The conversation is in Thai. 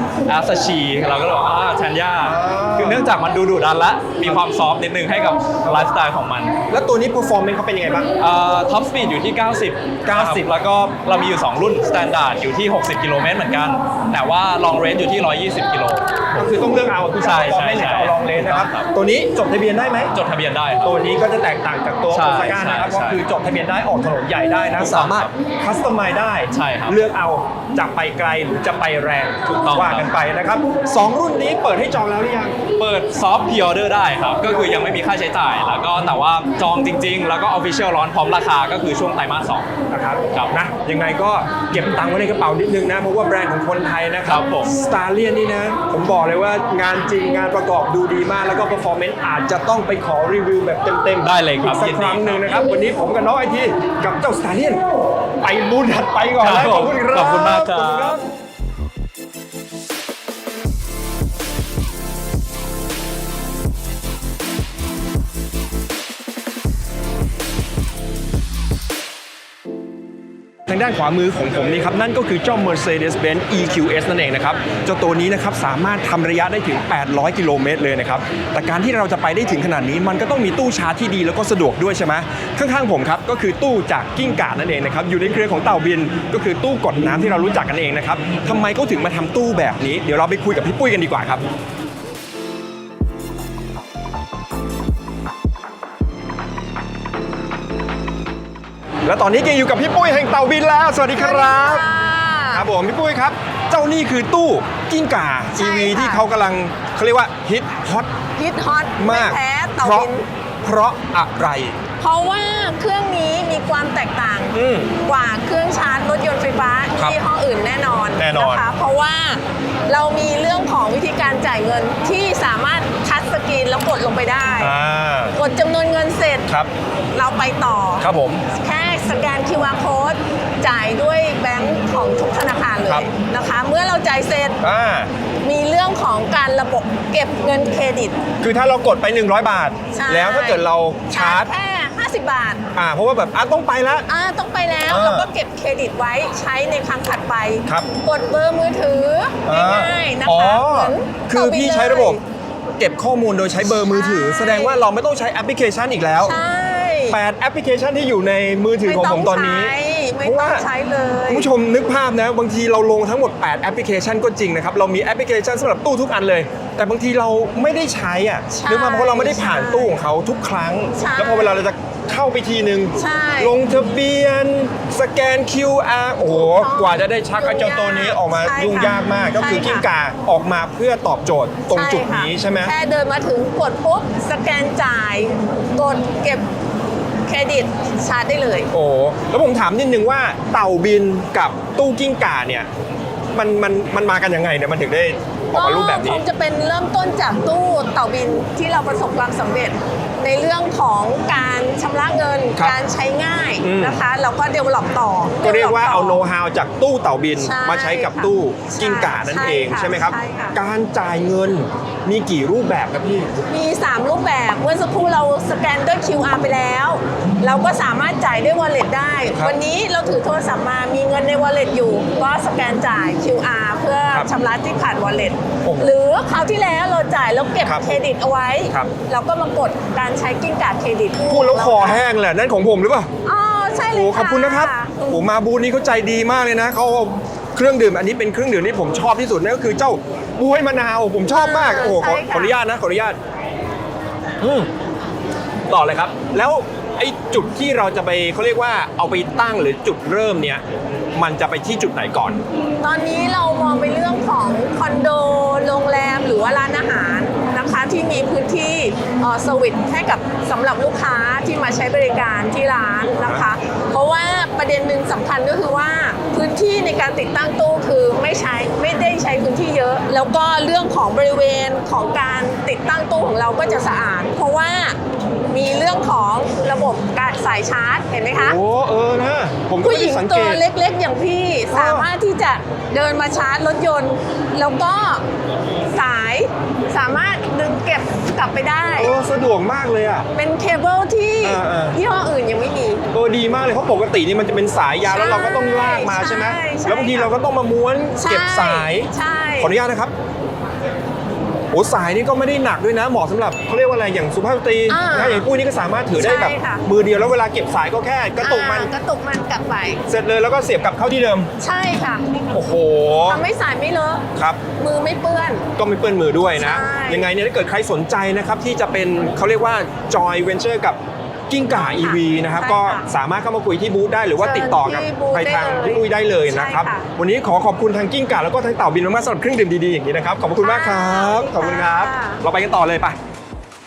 อาสชีเราก็เลยบอกว่าชันย่าอ่าคือเนื่องจากมันดูดุดันละ มีความซอฟต์นิดนึงให้กับไลฟ์สไตล์ของมันแล้วตัวนี้ performance เขาเป็นยังไงบ้าง ท็อปสปีดอยู่ที่ 90 90 แล้วก็เรามีอยู่ 2 รุ่นสแตนดาร์ดอยู่ที่ 60 กิโลเมตรเหมือนกัน แต่ว่าลองเรนจ์อยู่ที่ 120 กิโล ก็คือต้องเลือกเอาคือใช่จะเอาใช่ไม่ไหนใช่จะเอาลองเลนนะครับครับ ตัวนี้จดทะเบียนได้ไหม จดทะเบียนได้ครับ ตัวนี้ก็จะแตกต่างจากตัวใช่โอซาก้านะครับใช่ก็คือจดทะเบียนได้ออกถนนใหญ่ได้นะ ถูกต้องสามารถคัสตอมไมได้ ใช่ครับเลือกเอาจะไปไกลหรือจะไปแรงถูกต้องว่ากันไปนะครับสองรุ่นนี้เปิดให้จองแล้วหรือยัง เปิดซอฟต์พิออเดอร์ได้ครับ ก็คือยังไม่มีค่าใช้จ่าย แล้วก็แต่ว่าจองจริง ๆ แล้วก็ออฟฟิเชียลร้อนพร้อมราคาก็คือช่วงไตรมาสสองนะครับครับนะยังไงก็เก็บตังค์ไว้ในกระเป๋านิดนึงนะ เพราะว่าแบรนด์ของคนไทยนะครัครับบผมสตาร์เลียนนี่นะ ผมบอกเลยว่างานจริงงานประกอบดูดีมาก แล้วก็ performance อาจจะต้องไปขอรีวิวแบบเต็มๆได้เลยครับอีกสักยินคดีรั้งหนึ่งนะครับวันนี้ผมกับน้องไอทีกับเจ้าสตาร์เลียนไปบูธถัดไปก่อนครับแล้วขอบคุณครับขอบคุณมากครับางด้านขวามือของผมนี่ครับ นั่นก็คือเจ้า Mercedes-Benz EQS นั่นเองนะครับ เจ้าตัวนี้นะครับสามารถทำระยะได้ถึง 800 กิโลเมตรเลยนะครับ แต่การที่เราจะไปได้ถึงขนาดนี้ มันก็ต้องมีตู้ชาร์จที่ดีแล้วก็สะดวกด้วยใช่ไหมข้างๆผมครับ ก็คือตู้จากกิ้งก่านั่นเองนะครับ อยู่ในเครือของเต่าบิน ก็คือตู้กดน้ำที่เรารู้จักกันเองนะครับทำไมเขาถึงมาทำตู้แบบนี้ เดี๋ยวเราไปคุยกับพี่ปุ้ยกันดีกว่าครับ และตอนนี้เกอยู่กับพี่ปุ้ยแห่งเต่าบินแล้ว สวัสดีครับครับผมพี่ปุ้ยครับ เจ้านี่คือตู้กิ้งก่าใช่ EV ค่ะที่เขากำลังเขาเรียกว่าฮิตฮอตฮิตฮอตมากไแพ้เต่าเพราะบินเพราะอะไร เพราะว่าเครื่องนี้มีความแตกต่างอืมกว่าเครื่องชาร์จรถยนต์ไฟฟ้าครับยี่ห้ออื่นแน่นอนแน่นอนนะคะเพราะว่าเรามีเรื่องของวิธีการจ่ายเงินที่สามารถ ครับ เราไปต่อ ครับผม แค่สแกน QR code จ่ายด้วยแบงค์ของทุกธนาคารเลครัยบนะคะ เมื่อเราจ่ายเสร็จอ่า มีเรื่องของการระบบเก็บเงินเครดิต คือถ้าเรากดไป 100 บาท ใช่ แล้วถ้าเกิดเราชาร์จ แค่ 50 บาท อ่า เพราะว่าแบบอะต้องไปแล้วอ่าต้องไปแล้วอ่าเราก็เก็บเครดิตไว้ใช้ในครั้งถัดไป ครับ กดเบอร์มือถืออ่าง่ายๆนะอ๋อ คะเหมือนคือพี่ใช้ระบบ เเก็บข้อมูลโดยใช้เบอร์มือถือใช่แสดงว่าเราไม่ต้องใช้แอปพลิเคชันอีกแล้ว ใช่ 8 แอปพลิเคชันที่อยู่ในมือถือของผมตอนนี้ ไม่เพราะต้อว่างใช้เลยคุณผู้ชมนึกภาพนะ บางทีเราลงทั้งหมด 8 แอปพลิเคชันก็จริงนะครับ เรามีแอปพลิเคชันสำหรับตู้ทุกอันเลย แต่บางทีเราไม่ได้ใช้อะใช่นึกมาเพราะเราไม่ได้ผ่านตู้ของเขาทุกครั้งใช่แล้วพอเวลาเราจะ เข้าไปทีหนึ่งใช่ลงทะเบียน สแกน QR โอ้โหกว่าจะได้ชักไอ้เจ้าตัวนี้ออกมาใช่ค่ะยุ่งยากมาก ก็คือใช่ค่ะ กิ้งก่าออกมาเพื่อตอบโจทย์ตรงจุดนี้ใช่ไหมแค่เดินมาถึงกดปุ๊บ สแกนจ่าย กดเก็บเครดิตชาร์จได้เลย โอ้แล้วผมถามนิดนึงว่าเต่าบินกับตู้กิ้งก่าเนี่ยมันมันมันมากันยังไงเนี่ยมันถึงได้ออกมารูปแบบคนี้ งจะเป็นเริ่มต้นจากตู้เต่าบินที่เราประสบความสำเร็จ ในเรื่องของการชำระเงิน ครับการใช้ง่ายอืม นะคะเราก็เดเวลลอปต่อ ก็เรียกว่า develop เอาต่โน้ตฮาวจากตู้เต่าบินใช่มาใช้กับตู้ค่ะกิ้งก่านั่นใช่เองค่ะใช่ไหมครับ ใช่ค่ะ การจ่ายเงินมีกี่รูปแบบครับพี่ มี 3 รูปแบบเมื่อสักครู่เราสแกนด้วย QR ไปแล้ว เราก็สามารถจ่ายด้วย wallet ได้ ครับวันนี้เราถือโทรศัพท์มามีเงินใน wallet อยู่ ก็สแกนจ่าย QR เพื่อครับชำระที่ผ่าน wallet โอ้โห หรือคราวที่แล้วเรา จ่ายแล้วเก็บครับเครดิตเอาไว้ครับ เราก็มากดการใช้กิ้งก่าเครดิตพูดแล้วคอแห้งแหละนั่นของผมหรือเปล่า อ๋อใช่เลยโอ้ขอบคุณนะครับผมมาบูธนี้เขาใจดีมากเลยนะเขาเอาเครื่องดื่มอันนี้เป็นเครื่องดื่มที่ผมชอบที่สุดนั่นก็คือเจ้าบวยมะนาวผมชอบมากโอ้โหขอขออนุญาตนะขออนุญาตอืมต่อเลยครับ แล้วไอ้จุดที่เราจะไปเขาเรียกว่าเอาไปตั้งหรือจุดเริ่มเนี่ยมันจะไปที่จุดไหนก่อน ตอนนี้เรามองไปเรื่องของคอนโดโรงแรมหรือว่าร้านอาหารนะคะที่มีพื้นที่สวิตให้กับสำหรับลูกค้าที่มาใช้บริการที่ร้านนะคะ เพราะว่าประเด็นหนึ่งสำคัญก็คือว่าพื้นที่ในการติดตั้งตู้คือไม่ใช้ไม่ได้ใช้พื้นที่เยอะ แล้วก็เรื่องของบริเวณของการติดตั้งตู้ของเราก็จะสะอาด เพราะว่า มีเรื่องของระบบการสายชาร์จเห็นไหมคะ โอ้เออนะผมก็ผู้ไม่หญิได้งสังตัเกวต เล็กๆ อย่างพี่สามารถที่จะเดินมาชาร์จรถยนต์ แล้วก็สายสามารถดึงเก็บกลับไปได้โอ้สะดวกมากเลยอะ เป็นเคเบิลที่เออเออยี่ห้ออื่นยังไม่มี เออดีมากเลยเพราะปกตินี่มันจะเป็นสายยาวแล้วเราก็ต้องลากมาใช่ไหมใช่ใช่แล้วบางทีเราก็ต้องมาม้วนใช่เก็บสาย ใช่ขออนุญาตนะครับ โอ้สายนี่ก็ไม่ได้หนักด้วยนะเหมาะสำหรับเขาเรียกว่าอะไรอย่างสุภาพสตรีอ่านะอย่างปุ้ยนี่ก็สามารถถือได้แบบ ใช่ค่ะ มือเดียวแล้วเวลาเก็บสายก็แค่กระตุกมันอ่ากระตุกมันกลับไป เสร็จเลยแล้วก็เสียบกลับเข้าที่เดิม ใช่ค่ะโอ้โหทำให้สายไม่เลอะครับ มือไม่เปื้อน ก็ไม่เปื้อนมือด้วยนะ ใช่ยังไงเนี่ยถ้าเกิดใครสนใจนะครับ ที่จะเป็นเขาเรียกว่า Joy Venture กับ กิ้งก่า EV นะครับใช่ค่ะก็สามารถเข้ามาคุยที่บูธได้หรือว่าเชิญติดต่อกับที่บูธไปทางได้เลยพี่อุ้ยได้เลยนะครับ ใช่ค่ะ วันนี้ขอขอบคุณทางกิ้งก่าแล้วก็ทางเต่าบินมากๆสำหรับเครื่องดื่มดีๆอย่างนี้นะครับขอบคุณมากครับขอบคุณครับ เราไปกันต่อเลยไป